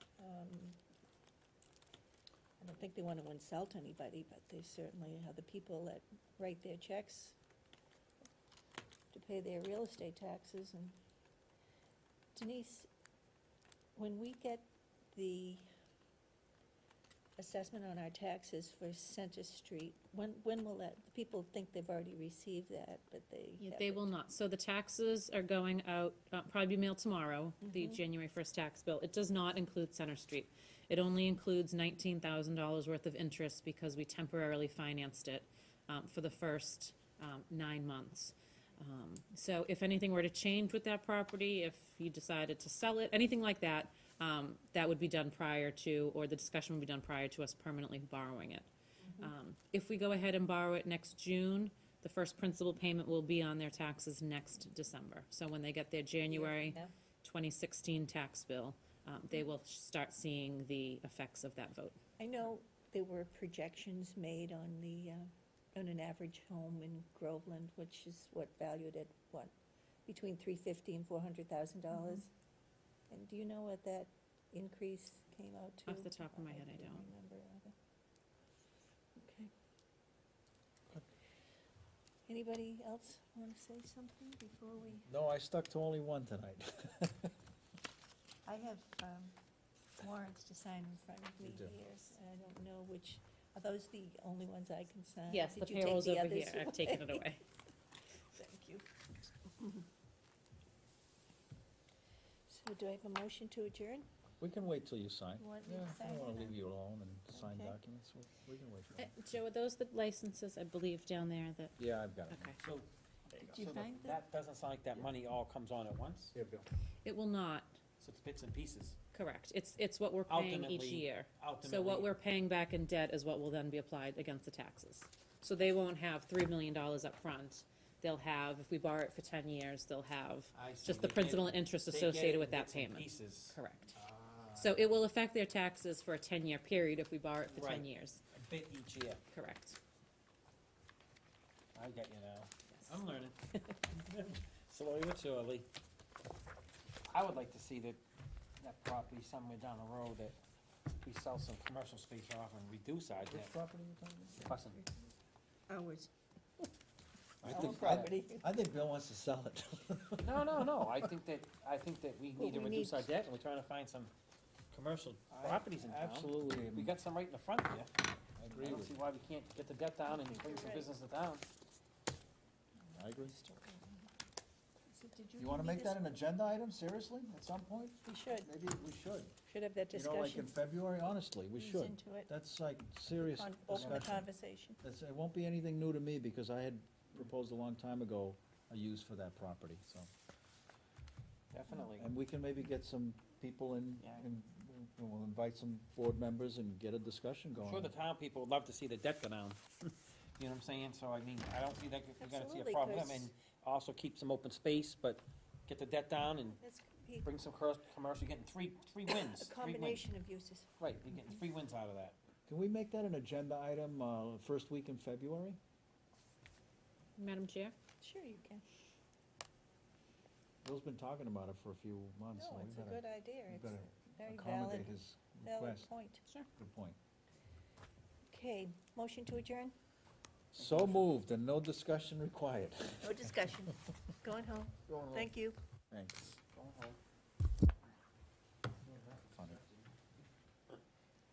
um, I don't think they want to insult anybody, but they certainly are the people that write their checks to pay their real estate taxes and Denise, when we get the assessment on our taxes for Center Street, when, when will that, the people think they've already received that, but they. Yeah, they haven't. will not. So the taxes are going out, uh, probably be mailed tomorrow, the Mhm. January first tax bill. It does not include Center Street. It only includes nineteen thousand dollars worth of interest because we temporarily financed it, um, for the first, um, nine months. Um, so if anything were to change with that property, if you decided to sell it, anything like that, um, that would be done prior to, or the discussion would be done prior to us permanently borrowing it. Mm-hmm. Um, If we go ahead and borrow it next June, the first principal payment will be on their taxes next December. So when they get their January Yeah. 2016 tax bill, um, they will start seeing the effects of that vote. I know there were projections made on the, uh, on an average home in Groveland, which is what valued at, what, between three fifty and four hundred thousand Mm-hmm. dollars? And do you know what that increase came out to? Off the top of my head, I can't don't. remember either. Okay. Anybody else want to say something before we? No, I stuck to only one tonight. I have um, warrants to sign in front of me do. here. I don't know which, are those the only ones I can sign? Yes, the Uh, Did you take payroll's over others here. I've taken it away. Thank you. So do I have a motion to adjourn? We can wait till you sign. You want me Yeah, to I sign don't it wanna or- leave you alone and sign Okay. documents, we, we can wait for Uh, it. Joe, are those the licenses, I believe, down there that, Yeah, I've got it. okay. So, Do you so the- find that? that doesn't sound like that money all comes on at once, Here, Bill. It will not, so it's bits and pieces. correct. It's, it's what we're paying each Ultimately, year. So what Ultimately, we're paying back in debt is what will then be applied against the taxes. So they won't have three million dollars up front. They'll have, if we borrow it for ten years, they'll have I see, just the they get- principal and interest they get associated it with in that bits and payment. Pieces. Correct. Ah, So it will affect their taxes for a ten-year period if we borrow it for ten Right. years. Ah, A bit each year, Correct. I get you now, Yes. I'm learning. Slowly but surely. I would like to see that, that property somewhere down the road that we sell some commercial space off and reduce our Which debt. property are you talking Listen, Ours. about? I Our think- I- property. I think Bill wants to sell it. No, no, no, I think that, I think that we Well, need to we reduce need- our debt, and we're trying to find some commercial I properties in town. Absolutely, We am- got some right in the front here. I I agree don't with see you. why we can't get the debt down and think bring you're some right. business to town. I agree. So did You wanna give me make this? that an agenda item, seriously, at some point? We should, Maybe we should. should have that You know, like discussion. in February, honestly, we ease should. Into it, That's like serious on, open the discussion. conversation. That's, it won't be anything new to me, because I had proposed a long time ago a use for that property, so. Definitely. And we can maybe get some people in, Yeah. and we'll invite some board members and get a discussion I'm sure going. the town people would love to see the debt go down. You know what I'm saying? So I mean, I don't see that, we're gonna see Absolutely, a problem, with 'cause- them, and also keep some open space, but get the debt down and That's could be bring some cur- commercial, you're getting three, three wins. a three wins. combination of uses. Right, you're getting three wins out of that. Can we make that an agenda item, uh, first week in February? Madam Chair? Sure you can. Bill's been talking about it for a few months, so No, it's we a good better idea. It's better a very valid, accommodate his valid request. point. Good point. Okay, motion to adjourn? So moved, and no discussion required. No discussion. Going home. Thank you. Thanks. Oh,